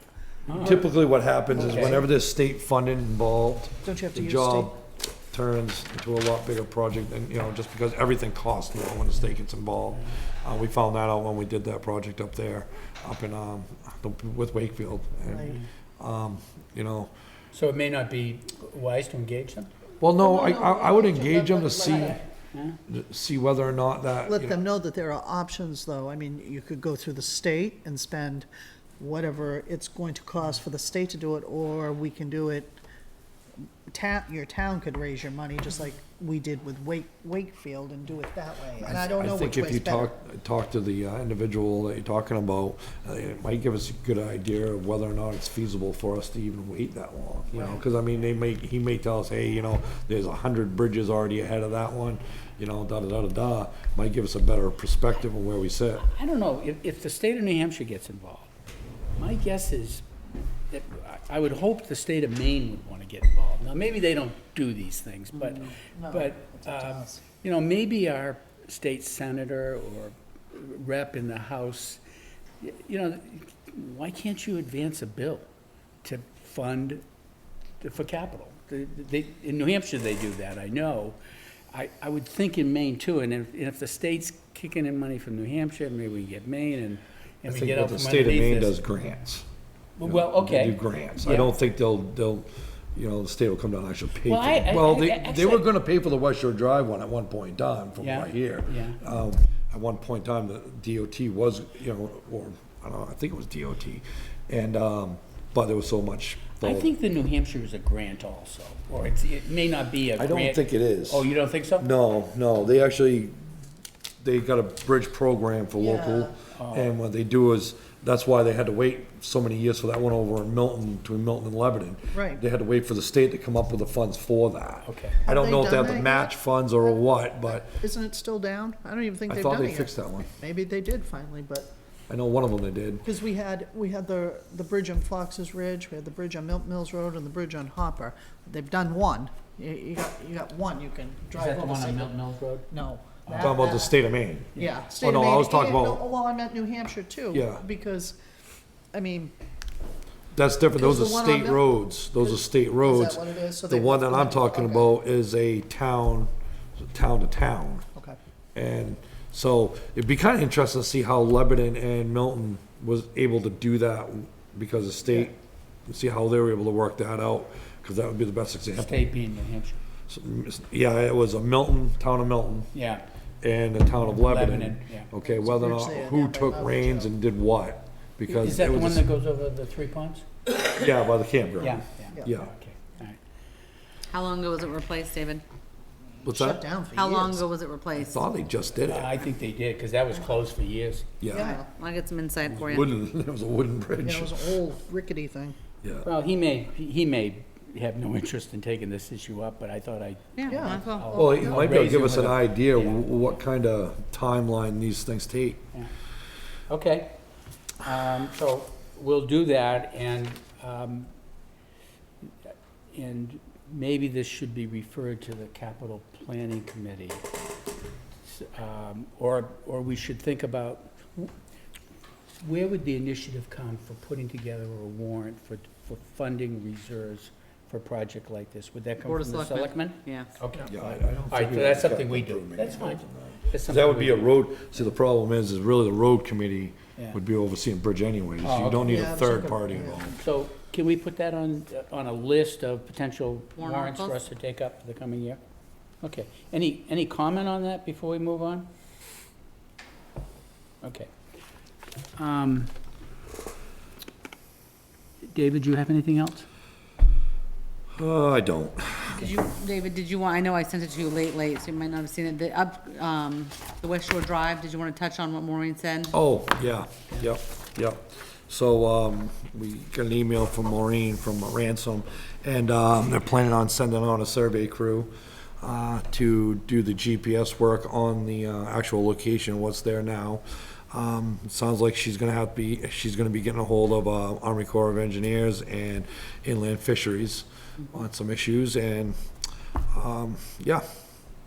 Typically, what happens is Okay. whenever there's state funding involved, Don't you have to the use job turns into a lot bigger project than, you know, just because everything costs more when the state gets involved. Uh, we found that out when we did that project up there, up in, um, the- with Wakefield. And, um, you know, So it may not be wise to engage them? well, no, No, I, no, I I would no, no, engage them no, to see, see whether or not that. let you know- them know that there are options, though. I mean, you could go through the state and spend whatever it's going to cost for the state to do it, or we can do it, town, your town could raise your money, just like we did with Wake, Wakefield, and do it that way. And I don't know think which if way's you better. talk Talk to the uh, individual that you're talking about, uh, it might give us a good idea of whether or not it's feasible for us to even wait that long, you know? Because I mean, they may, he may tell us, hey, you know, there's a hundred bridges already ahead of that one, you know, da da da da da. Might give us a better perspective on where we sit. I don't know, if, if the state of New Hampshire gets involved, my guess is that, I- I would hope the state of Maine would want to get involved. Now, maybe they don't do these things, but, but, um, you know, maybe our state senator or rep in the House, y- you know, why can't you advance a bill to fund to- for capital. The- They, in New Hampshire, they do that, I know. I, I would think in Maine too, and if, and if the state's kicking in money from New Hampshire, maybe we get Maine and, I and we think get what out the from state of Maine underneath does this. grants. you know, Well, okay. They do grants. I Yeah. don't think they'll, they'll, you know, the state will come down and actually pay Well, I- for I- it. Well, I- they, I- they were actually- gonna pay for the West Shore Drive one at one point in time, from what I Yeah, hear. yeah. Um, at one point in time, the DOT was, you know, or, I don't know, I think it was DOT, and, um, but there was so much. I vol- think the New Hampshire is a grant also, or it's, it may not be a I grant. don't think it is. Oh, you don't think so? No, no, they actually, they got a bridge program for local, and what they do is, that's why they had to wait so many years for that one over in Milton, between Milton and Lebanon. Right. They had to wait for the state to come up with the funds for that. Okay. I Have don't know they if they done have that the yet? match funds or what, but Isn't it still down? I don't even think I they've thought done they it fixed yet. that one. Maybe they did finally, but, I know one of them they did. because we had, we had the, the bridge on Fox's Ridge, we had the bridge on Milton Mills Road, and the bridge on Hopper. They've done one. You, you got, you got one you can Is drive that over. the one Safely. on Milton Oh. Mills Road? No. that- Talking about the that- state of Maine. Yeah. state of no, I Maine was talking and- about- Well, I meant New Hampshire too. Yeah. Because, I mean, That's different, those are Because the one on state Mil- roads, those are state roads. what it is? So The they- one that I'm talking okay. about is a town, town to town. okay, And so it'd be kind of interesting to see how Lebanon and Milton was able to do that because of state, and see how they were able to work that out, because that would be the best example. State being New Hampshire, So, Yeah, it was a Milton, town of Milton, yeah. and the town of Lebanon. Lebanon, yeah. Okay, whether or not, It's a bridge there, yeah, who by took Lebanon, reins yeah. and did what, because. Is that it the was one a- that goes over the three ponds? Yeah, by the campground. Yeah, Yeah. yeah. Yeah. Okay, all right. How long ago was it replaced, David? What's shut that? down for years. How long ago was it replaced? Thought they just did it, I think they did, because that was closed for years. yeah. Yeah. I'll get some insight for you. Wooden, it was a wooden Yeah, bridge, it was an old rickety thing. yeah. Well, he may, he may have no interest in taking this issue up, but I thought I, Oh, Yeah, Yeah. might as well. Well, it might be able to give Raise us an it with a- idea yeah. wh- what kind of timeline these things take. okay. Um, So we'll do that and, um, and maybe this should be referred to the capital planning committee. S- um, Or, or we should think about, wh- where would the initiative come for putting together a warrant for, for funding reserves for a project like this? Would that come Board of from the Selectmen. selectmen? Yeah. Okay. Yeah, I- I fine. don't All right, think so we that's cut something we that do. room That's fine. That's So something That would we be a do. road, see, the problem is, is really the road committee Yeah. would be overseeing bridge anyways. Oh, You don't need Yeah, a I'm sure third could- party yeah. involved. So can we put that on, on a list of potential Warrant warrants for articles? us to take up for the coming year? Okay. Any, any comment on that before we move on? Okay. Um, David, do you have anything else? Uh, I don't. Did you, David, did you want, I know I sent it to you late, late, so you might not have seen it. The up, um, the West Shore Drive, did you want to touch on what Maureen said? Oh, yeah, yep, yep. So, um, we got an email from Maureen from Ransom, and, um, they're planning on sending on a survey crew, uh, to do the GPS work on the, uh, actual location, what's there now. Um, it sounds like she's gonna have to be, she's gonna be getting a hold of, uh, Army Corps of Engineers and Inland Fisheries on some issues, and, um, yeah,